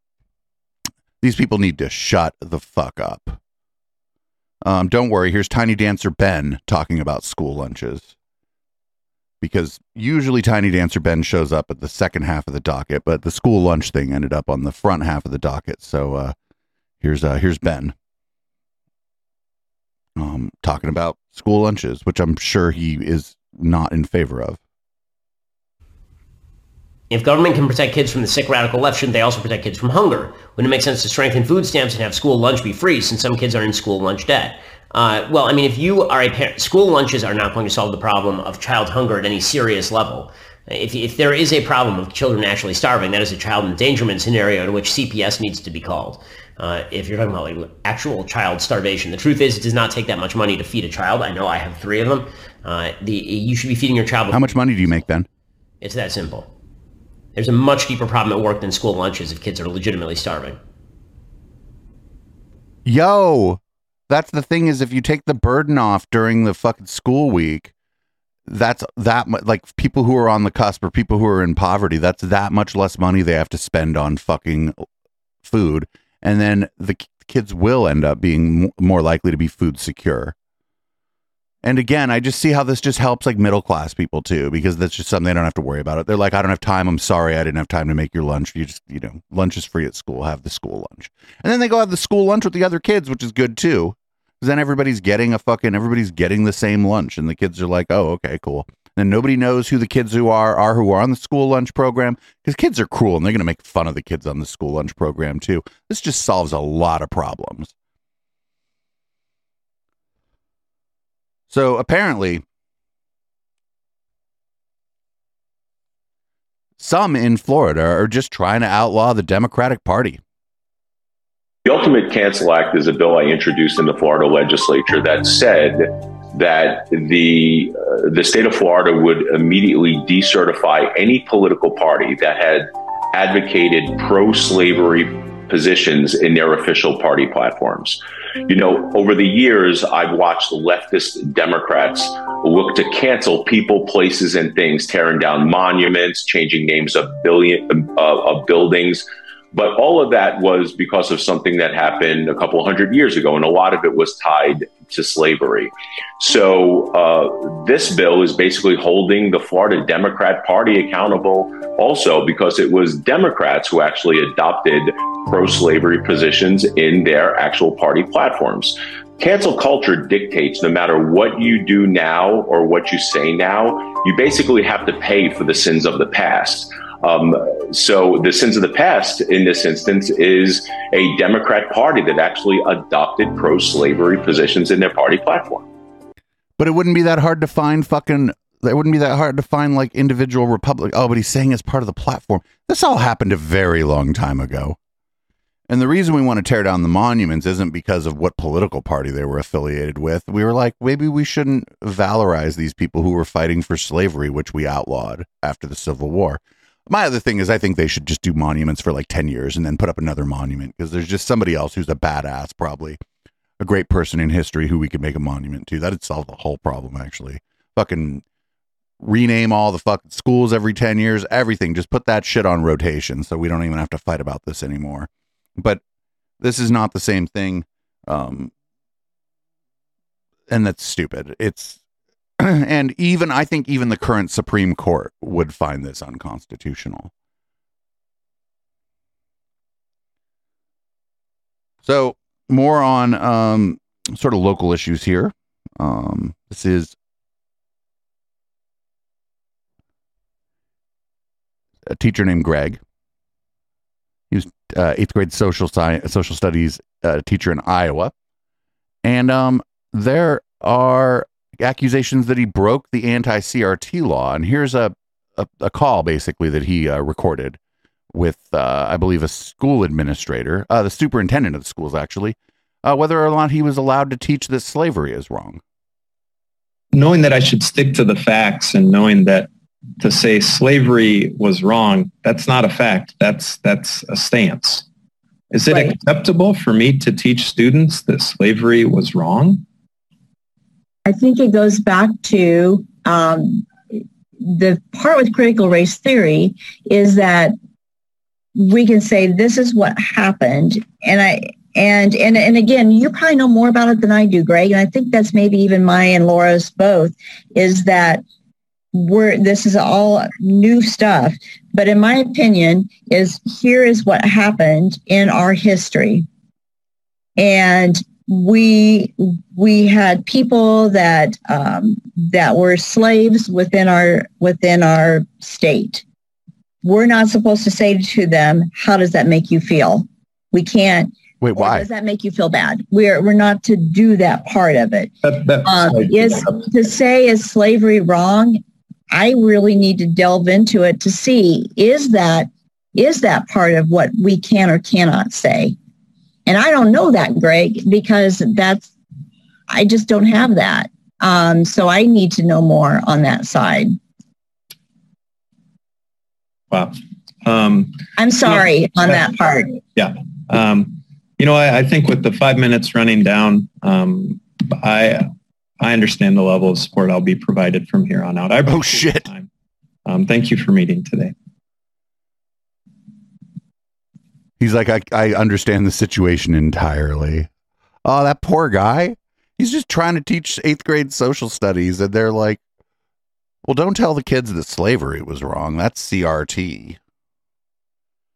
These people need to shut the fuck up. Um, don't worry. Here's Tiny Dancer Ben talking about school lunches. Because usually Tiny Dancer Ben shows up at the second half of the docket, but the school lunch thing ended up on the front half of the docket. So uh, here's uh, here's Ben um, talking about school lunches, which I'm sure he is not in favor of. If government can protect kids from the sick radical left, shouldn't they also protect kids from hunger? Wouldn't it make sense to strengthen food stamps and have school lunch be free since some kids are in school lunch debt? Uh, well, I mean, if you are a parent, school lunches are not going to solve the problem of child hunger at any serious level. If, if there is a problem of children actually starving, that is a child endangerment scenario to which CPS needs to be called. Uh, if you're talking about like actual child starvation, the truth is it does not take that much money to feed a child. I know I have three of them. Uh, the you should be feeding your child. How much money do you make, Ben? It's that simple. There's a much deeper problem at work than school lunches if kids are legitimately starving. Yo, that's the thing is if you take the burden off during the fucking school week, that's that mu- like people who are on the cusp or people who are in poverty. That's that much less money they have to spend on fucking food, and then the kids will end up being more likely to be food secure. And again, I just see how this just helps like middle class people too, because that's just something they don't have to worry about it. They're like, I don't have time. I'm sorry, I didn't have time to make your lunch. You just, you know, lunch is free at school. Have the school lunch, and then they go have the school lunch with the other kids, which is good too. Because then everybody's getting a fucking everybody's getting the same lunch, and the kids are like, oh, okay, cool. And nobody knows who the kids who are are who are on the school lunch program because kids are cruel and they're gonna make fun of the kids on the school lunch program too. This just solves a lot of problems. So apparently, some in Florida are just trying to outlaw the Democratic Party. The Ultimate Cancel Act is a bill I introduced in the Florida legislature that said that the uh, the state of Florida would immediately decertify any political party that had advocated pro-slavery positions in their official party platforms. You know, over the years, I've watched leftist Democrats look to cancel people, places, and things, tearing down monuments, changing names of billion uh, of buildings. But all of that was because of something that happened a couple hundred years ago, and a lot of it was tied to slavery. So uh, this bill is basically holding the Florida Democrat Party accountable, also because it was Democrats who actually adopted pro-slavery positions in their actual party platforms. Cancel culture dictates no matter what you do now or what you say now, you basically have to pay for the sins of the past. Um, so the sins of the past in this instance is a Democrat party that actually adopted pro-slavery positions in their party platform. But it wouldn't be that hard to find fucking. It wouldn't be that hard to find like individual republic. Oh, but he's saying it's part of the platform. This all happened a very long time ago. And the reason we want to tear down the monuments isn't because of what political party they were affiliated with. We were like, maybe we shouldn't valorize these people who were fighting for slavery, which we outlawed after the Civil War. My other thing is, I think they should just do monuments for like 10 years and then put up another monument because there's just somebody else who's a badass, probably a great person in history who we could make a monument to. That'd solve the whole problem, actually. Fucking rename all the fucking schools every 10 years, everything. Just put that shit on rotation so we don't even have to fight about this anymore. But this is not the same thing. Um, and that's stupid. It's, and even, I think even the current Supreme Court would find this unconstitutional. So, more on um, sort of local issues here. Um, this is a teacher named Greg. He was uh, eighth grade social science, social studies uh, teacher in Iowa, and um, there are accusations that he broke the anti-CRT law. And here's a a, a call basically that he uh, recorded with, uh, I believe, a school administrator, uh, the superintendent of the schools, actually, uh, whether or not he was allowed to teach that slavery is wrong. knowing that I should stick to the facts and knowing that to say slavery was wrong, that's not a fact. That's that's a stance. Is it acceptable for me to teach students that slavery was wrong? I think it goes back to um, the part with critical race theory is that we can say this is what happened, and I and and and again, you probably know more about it than I do, Greg, and I think that's maybe even my and Laura's both is that we're this is all new stuff, but in my opinion, is here is what happened in our history, and we we had people that um, that were slaves within our within our state. We're not supposed to say to them, "How does that make you feel?" We can't. Wait, why? Does that make you feel bad? We're we're not to do that part of it. That, Um, is to say is slavery wrong? I really need to delve into it to see is that is that part of what we can or cannot say. And I don't know that, Greg, because that's I just don't have that. Um, so I need to know more on that side. Wow. Um, I'm sorry on that part. Yeah. Um, you know, I, I think with the five minutes running down, um, I I understand the level of support I'll be provided from here on out. I oh shit! Um, thank you for meeting today. He's like, I, I understand the situation entirely. Oh, that poor guy. He's just trying to teach eighth grade social studies, and they're like, well, don't tell the kids that slavery was wrong. That's CRT.